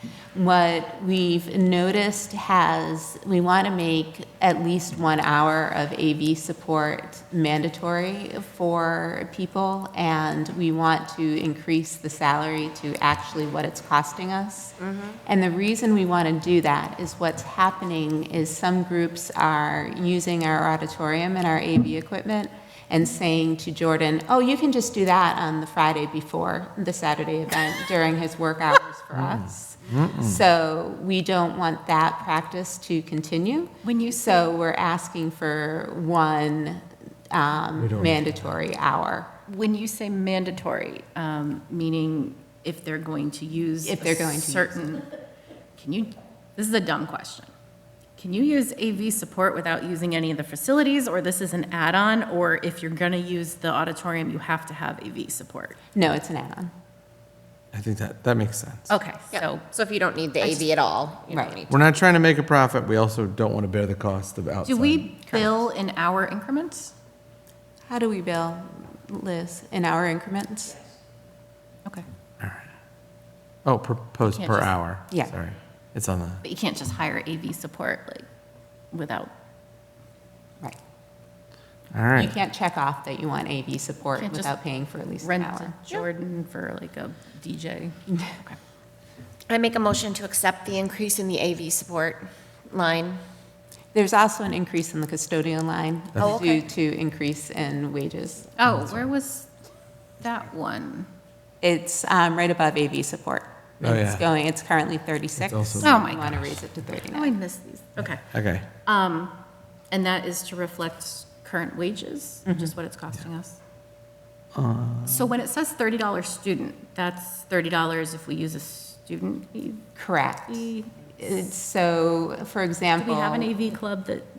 What we've noticed has, we want to make at least one hour of AV support mandatory for people, and we want to increase the salary to actually what it's costing us. And the reason we want to do that is what's happening is some groups are using our auditorium and our AV equipment and saying to Jordan, oh, you can just do that on the Friday before the Saturday event during his work hours for us. So we don't want that practice to continue. When you So we're asking for one um, mandatory hour. When you say mandatory, um, meaning if they're going to use. If they're a going to use it. Certain, can you, this is a dumb question. Can you use AV support without using any of the facilities, or this is an add-on? Or if you're gonna use the auditorium, you have to have AV support? No, it's an add-on. I think that, that makes sense. Okay, Yeah. so, So if you don't need the AV at all, you don't Right. need. We're not trying to make a profit, we also don't want to bear the cost of outside. do we bill in hour increments? How do we bill, Liz, in hour increments? Okay, Oh, proposed Can't per just- hour. Yeah. Sorry, it's on the, but you can't just hire AV support, like, without, Right. all You right. can't check off that you want AV support Can't just without paying for at least an rent hour. Jordan for like a DJ? Okay. I make a motion to accept the increase in the AV support line. There's also an increase in the custodial line Oh, okay. due to increase in wages. Oh, where was that one? It's um, right above AV support. Oh, It's yeah. going, it's currently 36. also- Oh, my We want to raise it to Oh, I 39. missed these. Okay. Okay, Um, and that is to reflect current wages, which is what it's costing us. So when it says thirty dollars student, that's thirty dollars if we use a student AV. Correct. Do It's- So, for we example. have an AV club that,